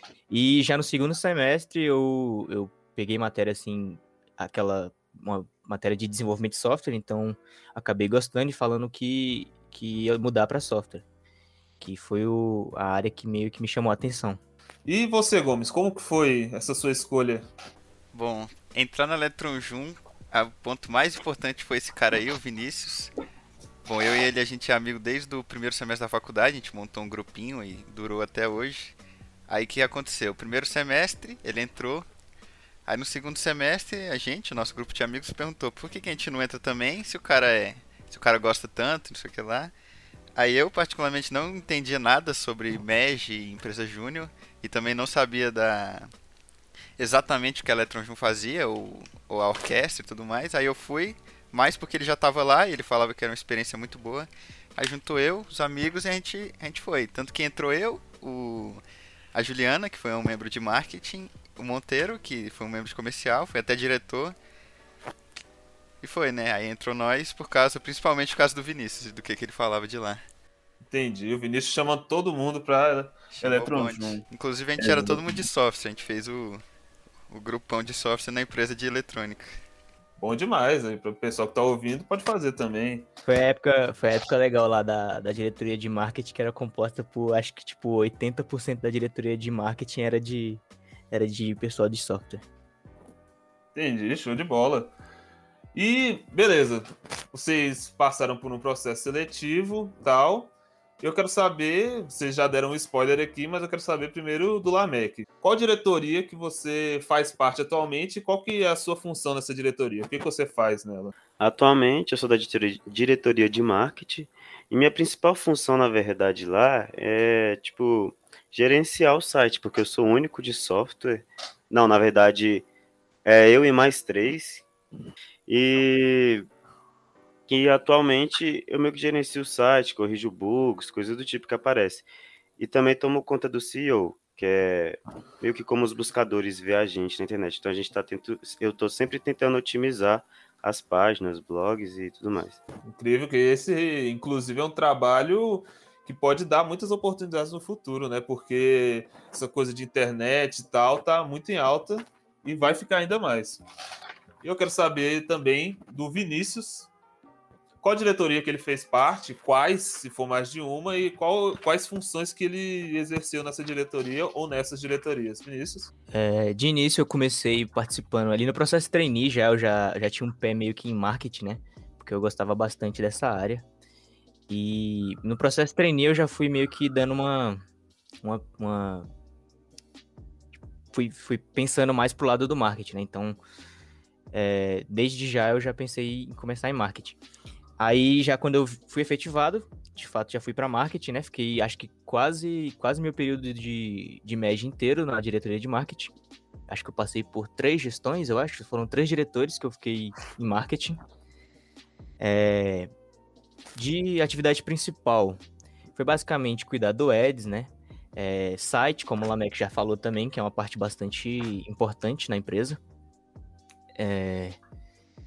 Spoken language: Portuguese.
e já no segundo semestre eu, eu peguei matéria assim, aquela uma matéria de desenvolvimento de software, então acabei gostando e falando que, que ia mudar para software, que foi o, a área que meio que me chamou a atenção. E você, Gomes, como que foi essa sua escolha? Bom, entrar na Electron Jun, o ponto mais importante foi esse cara aí, o Vinícius. Bom, eu e ele a gente é amigo desde o primeiro semestre da faculdade, a gente montou um grupinho e durou até hoje. Aí o que aconteceu? Primeiro semestre, ele entrou. Aí no segundo semestre, a gente, o nosso grupo de amigos, perguntou por que, que a gente não entra também se o cara é. Se o cara gosta tanto, não sei o que lá. Aí eu particularmente não entendia nada sobre MEG e empresa júnior e também não sabia da exatamente o que a Electron Jun fazia, ou, ou a orquestra e tudo mais. Aí eu fui, mais porque ele já estava lá e ele falava que era uma experiência muito boa. Aí juntou eu, os amigos e a gente, a gente foi. Tanto que entrou eu, o, a Juliana, que foi um membro de marketing, o Monteiro, que foi um membro de comercial, foi até diretor. E foi, né? Aí entrou nós por causa, principalmente por causa do Vinícius, do que, que ele falava de lá. Entendi. O Vinícius chama todo mundo pra Electron Inclusive a gente é, era todo mundo de software, a gente fez o, o grupão de software na empresa de eletrônica. Bom demais, aí para o pessoal que tá ouvindo pode fazer também. Foi a época, foi a época legal lá da, da diretoria de marketing que era composta por acho que tipo 80% da diretoria de marketing era de era de pessoal de software. Entendi, show de bola. E beleza, vocês passaram por um processo seletivo, tal. Eu quero saber, vocês já deram um spoiler aqui, mas eu quero saber primeiro do Lamec. Qual diretoria que você faz parte atualmente e qual que é a sua função nessa diretoria? O que, que você faz nela? Atualmente eu sou da diretoria de marketing e minha principal função, na verdade, lá é, tipo, gerenciar o site, porque eu sou o único de software. Não, na verdade, é eu e mais três. E que atualmente eu meio que gerencio o site, corrijo bugs, coisas do tipo que aparece. E também tomo conta do CEO, que é meio que como os buscadores vê a gente na internet. Então a gente está tentando, eu estou sempre tentando otimizar as páginas, blogs e tudo mais. Incrível que esse, inclusive, é um trabalho que pode dar muitas oportunidades no futuro, né? Porque essa coisa de internet e tal tá muito em alta e vai ficar ainda mais. Eu quero saber também do Vinícius, qual diretoria que ele fez parte, quais, se for mais de uma, e qual, quais funções que ele exerceu nessa diretoria ou nessas diretorias. Vinícius? É, de início eu comecei participando ali no processo trainee, já eu já, já tinha um pé meio que em marketing, né? Porque eu gostava bastante dessa área. E no processo trainee eu já fui meio que dando uma. uma, uma... Fui, fui pensando mais pro lado do marketing, né? Então, é, desde já eu já pensei em começar em marketing. Aí já quando eu fui efetivado, de fato já fui para marketing, né? Fiquei acho que quase quase meu período de, de média inteiro na diretoria de marketing. Acho que eu passei por três gestões, eu acho. Foram três diretores que eu fiquei em marketing. É, de atividade principal, foi basicamente cuidar do ads, né? É, site, como o Lamec já falou também, que é uma parte bastante importante na empresa. É,